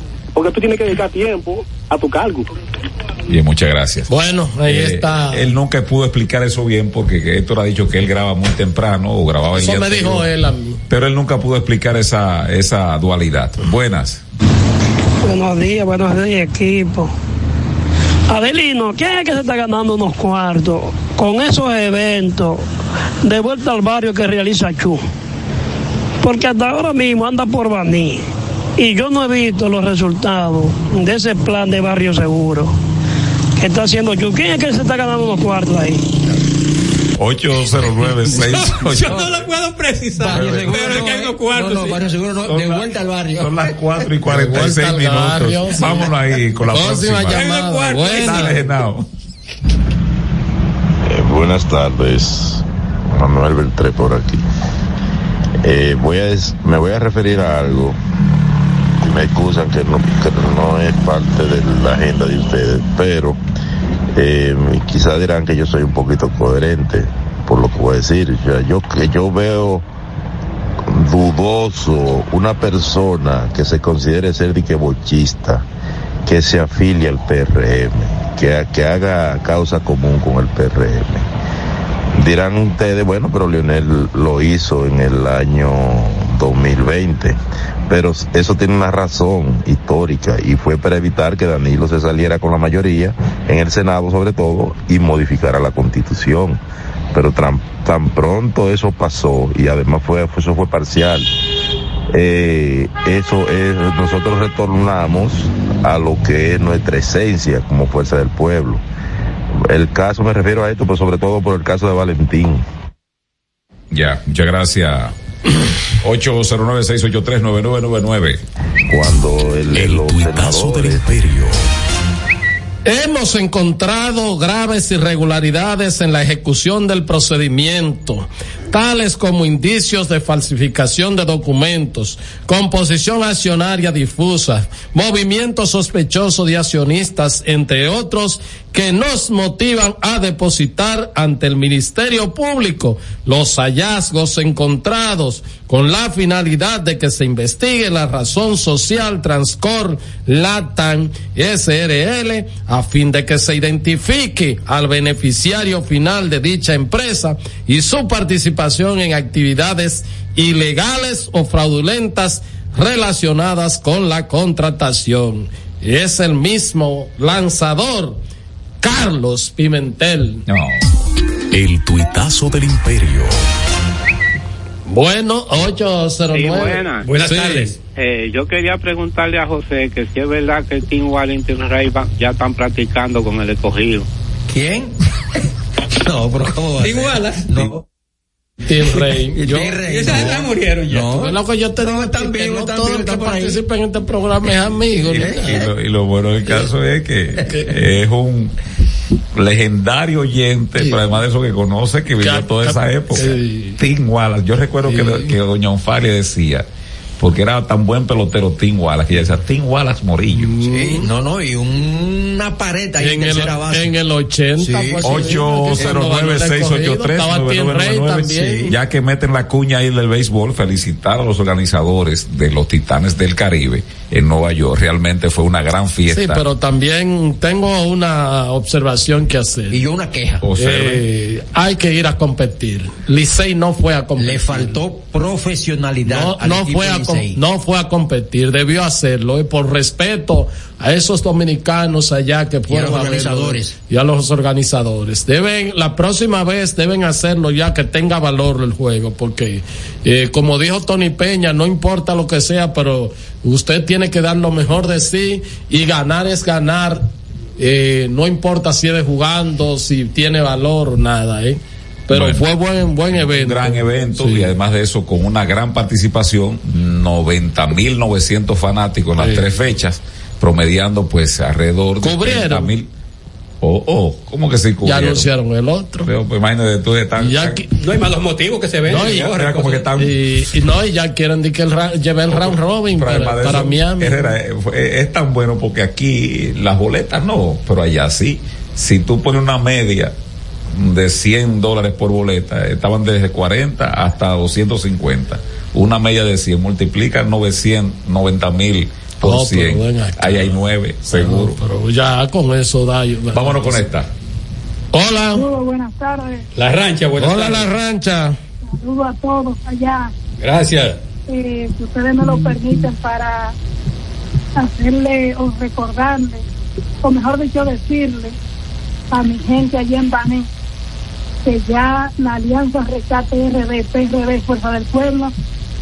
Porque tú tienes que dedicar tiempo a tu cargo. Bien, muchas gracias. Bueno, ahí Eh, está. Él nunca pudo explicar eso bien porque que Héctor ha dicho que él graba muy temprano o grababa el Eso día me anterior, dijo él a mí. Pero él nunca pudo explicar esa, esa dualidad. Buenas. Buenos días, buenos días, equipo. Adelino, ¿quién es que se está ganando unos cuartos con esos eventos de vuelta al barrio que realiza Chu? Porque hasta ahora mismo anda por Baní y yo no he visto los resultados de ese plan de barrio seguro que está haciendo Chu. ¿Quién es que se está ganando unos cuartos ahí? 809 Yo no lo puedo precisar, pero es que hay unos cuartos. No, no, barrio seguro no, de vuelta al barrio. Son las 4 y De vuelta 46 al minutos. barrio. Vámonos ahí con la Próxima próxima. llamada, Genao. Eh, buenas tardes, Manuel Beltré por aquí. Eh, voy a, des- me voy a referir a algo. Me excusan que no, que no es parte de la agenda de ustedes, pero eh, quizás dirán que yo soy un poquito coherente por lo que voy a decir. O sea, yo que yo veo dudoso una persona que se considere ser dique bochista, que se afilie al PRM, que, que haga causa común con el PRM. Dirán ustedes, bueno, pero Leonel lo hizo en el año 2020, pero eso tiene una razón histórica y fue para evitar que Danilo se saliera con la mayoría en el Senado sobre todo y modificara la constitución. Pero tan, pronto eso pasó y además fue, eso fue parcial, eh, eso es, nosotros retornamos a lo que es nuestra esencia como fuerza del pueblo. El caso, me refiero a esto, pero sobre todo por el caso de Valentín. Ya, muchas gracias. 809-683-9999. Cuando el, los senadores Hemos encontrado graves irregularidades en la ejecución del procedimiento, tales como indicios de falsificación de documentos, composición accionaria difusa, movimiento sospechoso de accionistas, entre otros, que nos motivan a depositar ante el Ministerio Público los hallazgos encontrados con la finalidad de que se investigue la razón social Transcor Latam SRL a fin de que se identifique al beneficiario final de dicha empresa y su participación en actividades ilegales o fraudulentas relacionadas con la contratación. Es el mismo lanzador, Carlos Pimentel. El tuitazo del imperio. Bueno, 809. Sí, buenas. Buenas tardes. Eh, yo quería preguntarle a José que si es verdad que el Team Wallington Rey va- ya están practicando con el escogido. ¿Quién? no, pero ¿cómo va? No. Team Rey. Yo, Rey, Esas no. ya murieron ya. No. Es lo que yo te digo, están que vivos, no están todo vivos, el que están por ahí. participa en este programa es amigo. Y, ¿no? y lo, y lo bueno del caso es que es un legendario oyente, pero además de eso que conoce, que vivió Que- toda esa que- época. sí. Tim Wallace, yo recuerdo que, Sí. que doña Onfalia decía, porque era tan buen pelotero Tim Wallace, que ella decía, Tim Wallace Morillo. Sí, no, no, y una pared ahí en, en, el, tercera base. en el 80, Sí. pues, 809-683-9999. Estaba Tim Rey también. Ya que meten la cuña ahí del béisbol, felicitar a los organizadores de los Titanes del Caribe en Nueva York. Realmente fue una gran fiesta. Sí, pero también tengo una observación que hacer. Y yo una queja. Eh, hay que ir a competir. Licey no fue a competir. Le faltó profesionalidad. No, no fue a no fue a competir, debió hacerlo y por respeto a esos dominicanos allá que fueron y a los organizadores y a los organizadores. Deben la próxima vez deben hacerlo ya que tenga valor el juego porque eh, como dijo Tony Peña, no importa lo que sea, pero usted tiene que dar lo mejor de sí y ganar es ganar. Eh, no importa si es jugando, si tiene valor, nada, ¿eh? Pero fue buen buen evento. Un gran evento y además de eso con una gran participación, 90.900 fanáticos en las tres fechas, promediando pues alrededor de mil. Oh, oh, ¿cómo que se cubrieron? Ya anunciaron el otro. Pero pues imagínate tú de tan, No hay malos motivos que se ven. No, y, como que están... y, no, y ya quieren que el, lleve el round robin para, para, Miami. Herrera, eh, es tan bueno porque aquí las boletas no, pero allá sí. Si tú pones una media de 100 dólares por boleta, estaban desde 40 hasta 250. Una media de 100 multiplica 990 mil por 100. Ahí hay 9, seguro. pero ya con eso da. Vámonos con esta. Hola. buenas tardes. La rancha, buenas Hola, la rancha. Saludos a todos allá. Gracias. Eh, si ustedes me lo permiten para hacerle o recordarle, o mejor dicho decirle a mi gente allá en Bané, que ya la Alianza Rescate RD, PRD, Fuerza del Pueblo,